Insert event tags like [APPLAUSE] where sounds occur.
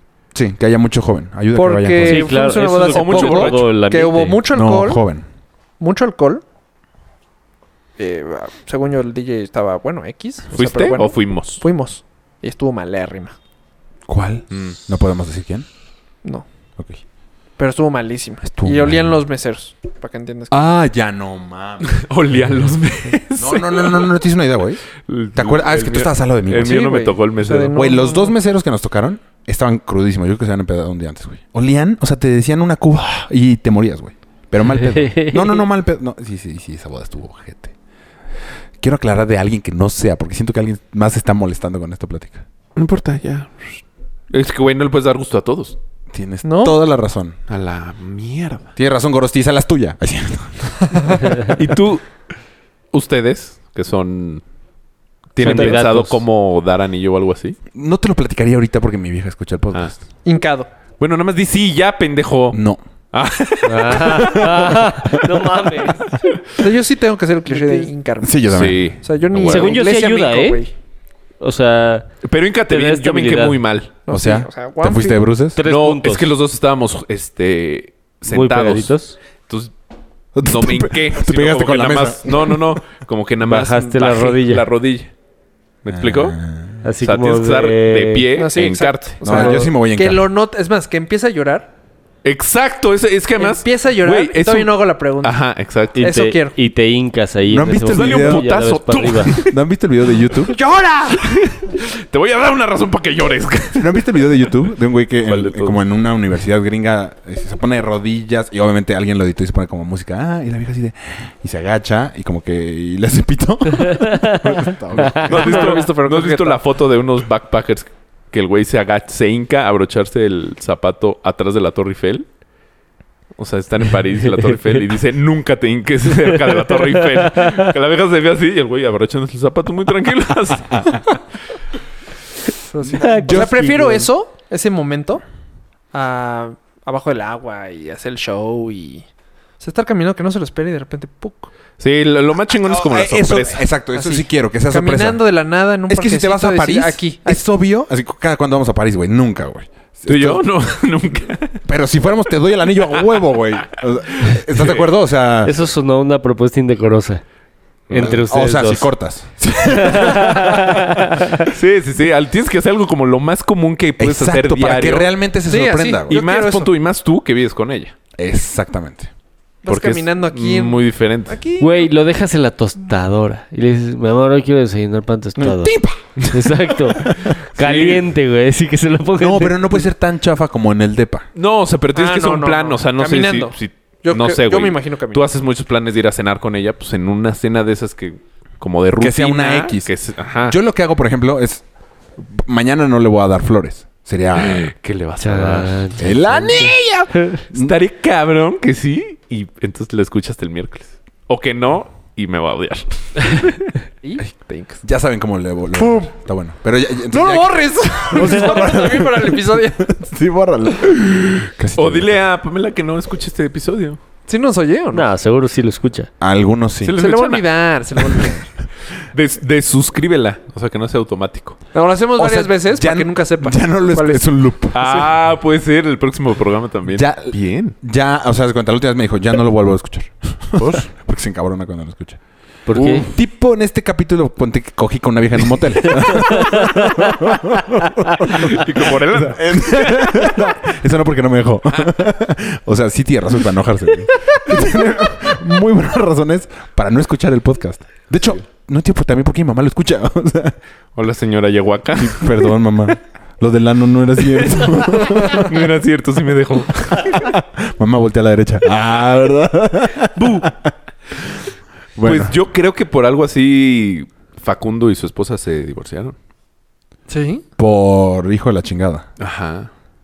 Sí, que haya mucho joven. Ayuda a que Porque- vayan Eh, Sí, fuimos a una claro. boda eso es lo hace que poco, pone todo el Que ambiente. hubo mucho jóvenes. alcohol. No, joven. Mucho alcohol. Eh, ah, según yo, el DJ estaba, bueno, X. O sea, ¿Fuiste pero bueno, o fuimos? Fuimos. Y estuvo malérrima. ¿Cuál? Mm. No podemos decir quién. No. Ok. Pero estuvo malísima. Estuvo y olían mal. los meseros. Para que entiendas. que- Ah, ya no mames. Olían los meses. No, no, no, no, no, no te hice una idea, güey. ¿Te acuerdas? Ah, es que tú estabas al lado de mí. El güey. Sí, mío no me güey. tocó el O sea, mesero. de no- Güey, los dos meseros que nos tocaron estaban crudísimos. Yo creo que se habían empedado un día antes, güey. Olían, o sea, te decían una cuba y te morías, güey. Pero mal pedo. No, no, no, mal pedo. No, sí, sí, sí, esa boda estuvo ojete. Quiero aclarar de alguien que no sea, porque siento que alguien más se está molestando con esta plática. No importa, ya. Es que, güey, no le puedes dar gusto a todos. Tienes ¿No? toda la razón. A la [LAUGHS] mierda. Tienes razón, Gorostiza, las tuyas. Así. Y tú, ustedes, que son... ¿Tienen de pensado gatos. cómo dar anillo o algo así? Ah. No te lo platicaría ahorita porque mi vieja escucha el podcast. Hincado. Bueno, nada más di sí, ya, pendejo. No. Ah. no mames. O sea, yo sí tengo que hacer el cliché de hincarme. Sí, yo Ah, también. Sí. O sea, yo ni... Bueno. Según yo sí iglesia me ayuda, hinco, ¿eh? güey. O sea, Pero híncate Te da bien, yo me hinqué estabilidad. muy mal. No, o, sí, sea, one ¿te fuiste de fin- bruces? tres no, puntos. es que los dos estábamos este muy sentados. pegaditos. Entonces No [LAUGHS] me hinqué. sino como pegaste con que la nada mesa. más- no, no, no. Como que nada más. Bajaste la bajé rodilla. La rodilla. ¿Me explico? Ah. Así o sea, como tienes que estar de pie No, Ah, sí, en exacto. encarte. O No, sea, yo sí me voy a Que encargar. lo note, es más, que empieza a llorar. Exacto, es, es que además. empieza a llorar güey, y es todavía un- no hago la pregunta. Ajá, exacto. Y Eso te, quiero. Y te hincas ahí. ¿No en han ese visto el momento video? y ya la ves Putazo, para tú. arriba. ¿No han visto el video [LAUGHS] de YouTube? [LAUGHS] ¡Llora! Te voy a dar una razón para que llores. ¿No han visto el video de YouTube de un güey que en- ¿Cuál de todos? como en una universidad gringa eh, se pone de rodillas y obviamente alguien lo editó y se pone como música ah, y la vieja así de y se agacha y como que y le [LAUGHS] hace pito. Está ¿No has No visto, lo he visto, pero ¿no has creo que visto está. la foto de unos backpackers que el güey se agacha, se hinca a abrocharse el zapato atrás de la Torre Eiffel? O sea, están en París y la Torre Eiffel y dice, nunca te hinques cerca de la Torre Eiffel. Que la vieja se ve así y el güey abrochándose el zapato muy [LAUGHS] tranquilo. o sea, prefiero eso, ese momento, a abajo del agua y hacer el show y. O sea, estar caminando que no se lo espere y de repente, ¡puc! sí, lo, lo más chingón es como la Eh, Eso- sorpresa. exacto, eso Así. sí quiero, que sea sorpresa. Caminando de la nada en un Es que si te vas a parquecito, decir, aquí. París, es obvio. Así que cada cuando vamos a París, güey, nunca, güey. ¿Tú y yo? Esto- [LAUGHS] No, nunca. Pero si fuéramos, te doy el anillo a huevo, güey. O sea, ¿Estás de acuerdo? O sea, [LAUGHS] Eso sonó una propuesta indecorosa. Entre ustedes o sea, dos. si cortas. Sí, sí, sí. Al- Tienes que hacer algo como lo más común que [LAUGHS] puedes hacer Exacto, diario. para que realmente se Sí, así. sorprenda, güey. y Yo más quiero eso. pon tú, y más tú que vives con ella. Exactamente. Vas es caminando aquí. en- Muy diferente. Aquí. Güey, lo dejas en la tostadora. Y le dices, mi amor, hoy quiero desayunar pan tostado. [LAUGHS] Exacto. Caliente, güey. Así que se lo pongan. No, pero no puede ser tan chafa como en el depa. No, o sea, pero tienes Ah, que hacer no, un no, plan. no. O sea, no Caminando. sé si... si- Yo no cre- sé, yo güey. me imagino caminando. Tú haces muchos planes de ir a cenar con ella. Pues en una cena de esas que... Como de rutina. Que sea una X. que se- ajá. Yo lo que hago, por ejemplo, es mañana no le voy a dar flores. Sería ¿Qué le vas a dar? Chan, chan, el chan. anillo. Estaré cabrón que sí. Y entonces la escuchas el miércoles. O que no y me va a odiar. Y- Ya saben cómo le voy. Está bueno. Pero ya, ya- ¡No lo ya- [LAUGHS] borres! O sea, vamos a subir [LAUGHS] para el episodio. Sí, bórralo. Casi O te- dile a Pamela que no escuche este episodio. ¿Sí nos oye o no? No, seguro sí lo escucha. Algunos sí. Se les Se le va a mechona. olvidar, se le va a olvidar. Des- desuscríbela. O sea, que no sea automático. No, lo hacemos O sea, varias veces ya para que no- nunca sepa. Ya no lo es. cuál Es un loop. Ah, puede ser el próximo programa también. Ya, Bien. ya, o sea, cuando la última vez me dijo, ya no lo vuelvo a escuchar. ¿Por? [LAUGHS] Porque se encabrona cuando lo escucha. ¿Por Un qué? tipo en este capítulo, ponte que cogí con una vieja en un [LAUGHS] motel. Uh, Y como por [LAUGHS] [LAUGHS] el- Eso no porque no me dejó. [LAUGHS] o sea, sí tiene razón para enojarse. güey. [LAUGHS] Tiene muy buenas razones para no escuchar el podcast. De hecho, no entiendo por- también por qué mi mamá lo escucha. [LAUGHS] O sea, Hola, señora [LAUGHS] Yahuaca. perdón, mamá. Lo del ano no era cierto. No era cierto, sí me dejó. mamá, voltea a la derecha. Ah, ¿verdad? bueno, Pues yo creo que por algo así Facundo y su esposa se divorciaron. ¿Sí? por hijo de la chingada. Ajá.